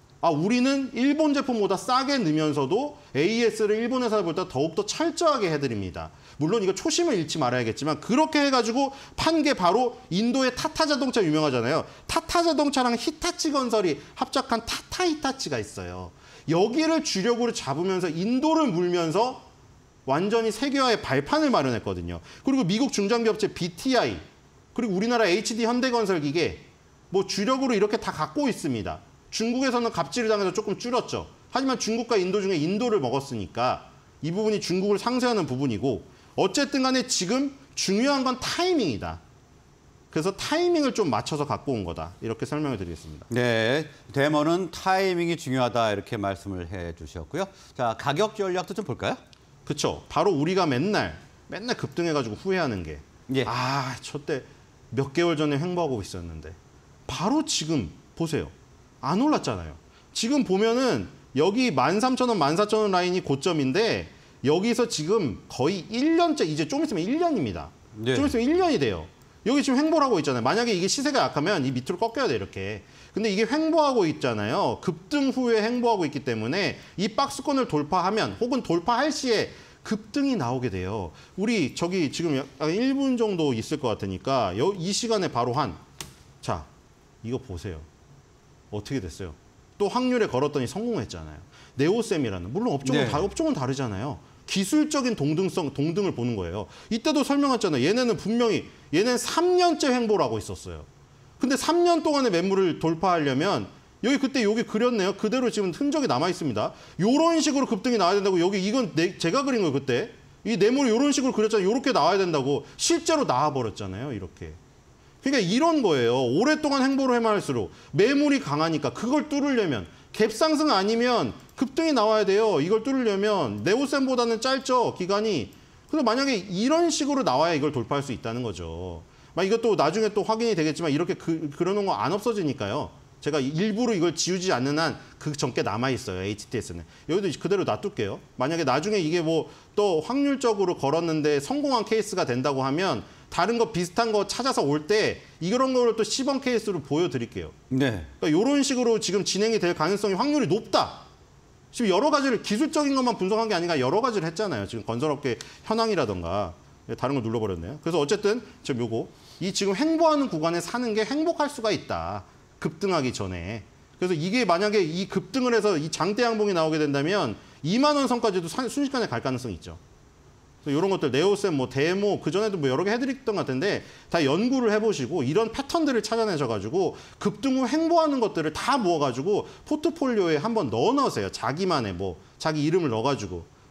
아, 우리는 일본 제품보다 싸게 넣으면서도 AS를 일본 회사보다 더욱더 철저하게 해드립니다. 물론 이거 초심을 잃지 말아야겠지만 그렇게 해가지고 판 게 바로 인도의 타타 자동차 유명하잖아요. 타타 자동차랑 히타치 건설이 합작한 타타 히타치가 있어요. 여기를 주력으로 잡으면서 인도를 물면서 완전히 세계화의 발판을 마련했거든요. 그리고 미국 중장기업체 BTI 그리고 우리나라 HD 현대건설 기계 뭐 주력으로 이렇게 다 갖고 있습니다. 중국에서는 갑질을 당해서 조금 줄었죠. 하지만 중국과 인도 중에 인도를 먹었으니까 이 부분이 중국을 상쇄하는 부분이고 어쨌든 간에 지금 중요한 건 타이밍이다. 그래서 타이밍을 좀 맞춰서 갖고 온 거다. 이렇게 설명을 드리겠습니다. 네, 데모는 타이밍이 중요하다 이렇게 말씀을 해 주셨고요. 자, 가격 전략도 좀 볼까요? 그렇죠. 바로 우리가 맨날 맨날 급등해가지고 후회하는 게 예. 아, 저때 몇 개월 전에 횡보하고 있었는데 바로 지금 보세요. 안 올랐잖아요. 지금 보면은 여기 13,000원, 14,000원 라인이 고점인데 여기서 지금 거의 1년째 이제 좀 있으면 1년입니다. 네. 좀 있으면 1년이 돼요. 여기 지금 횡보를 하고 있잖아요. 만약에 이게 시세가 약하면 이 밑으로 꺾여야 돼 이렇게. 근데 이게 횡보하고 있잖아요. 급등 후에 횡보하고 있기 때문에 이 박스권을 돌파하면 혹은 돌파할 시에 급등이 나오게 돼요. 우리 저기 지금 약 1분 정도 있을 것 같으니까 여- 이 시간에 바로 한 자, 이거 보세요. 어떻게 됐어요? 또 확률에 걸었더니 성공했잖아요. 네오셈이라는 물론 업종은 네. 다 업종은 다르잖아요. 기술적인 동등성 동등을 보는 거예요. 이때도 설명했잖아요. 얘네는 분명히 얘는 3년째 횡보를 하고 있었어요. 근데 3년 동안의 매물을 돌파하려면 여기 그때 여기 그렸네요. 그대로 지금 흔적이 남아 있습니다. 요런 식으로 급등이 나와야 된다고 여기 이건 내, 제가 그린 거예요 그때. 이 네모를 요런 식으로 그렸잖아요. 요렇게 나와야 된다고 실제로 나와 버렸잖아요. 이렇게. 그러니까 이런 거예요. 오랫동안 행보를 해말수록 매물이 강하니까 그걸 뚫으려면 갭상승 아니면 급등이 나와야 돼요. 이걸 뚫으려면 네오센보다는 짧죠 기간이. 그래서 만약에 이런 식으로 나와야 이걸 돌파할 수 있다는 거죠. 막 이것도 나중에 또 확인이 되겠지만 이렇게 그, 그려놓은 거안 없어지니까요. 제가 일부러 이걸 지우지 않는 한 그 전께 남아 있어요. HTS는 여기도 그대로 놔둘게요. 만약에 나중에 이게 뭐 또 확률적으로 걸었는데 성공한 케이스가 된다고 하면 다른 거 비슷한 거 찾아서 올 때 이런 거를 또 시범 케이스로 보여드릴게요. 네. 그러니까 이런 식으로 지금 진행이 될 가능성이 확률이 높다. 지금 여러 가지를 기술적인 것만 분석한 게 아니라 여러 가지를 했잖아요. 지금 건설업계 현황이라던가 예, 다른 걸 눌러버렸네요. 그래서 어쨌든 지금 요거 이 지금 행보하는 구간에 사는 게 행복할 수가 있다. 급등하기 전에. 그래서 이게 만약에 이 급등을 해서 이 장대 양봉이 나오게 된다면 2만 원 선까지도 산- 순식간에 갈 가능성이 있죠. 이런 것들 네오셈 뭐 데모 그 전에도 뭐 여러 개 해드렸던 것 같은데 다 연구를 해보시고 이런 패턴들을 찾아내셔가지고 급등 후 행보하는 것들을 다 모아가지고 포트폴리오에 한번 넣어놓으세요. 자기만의 뭐 자기 이름을 넣어가지고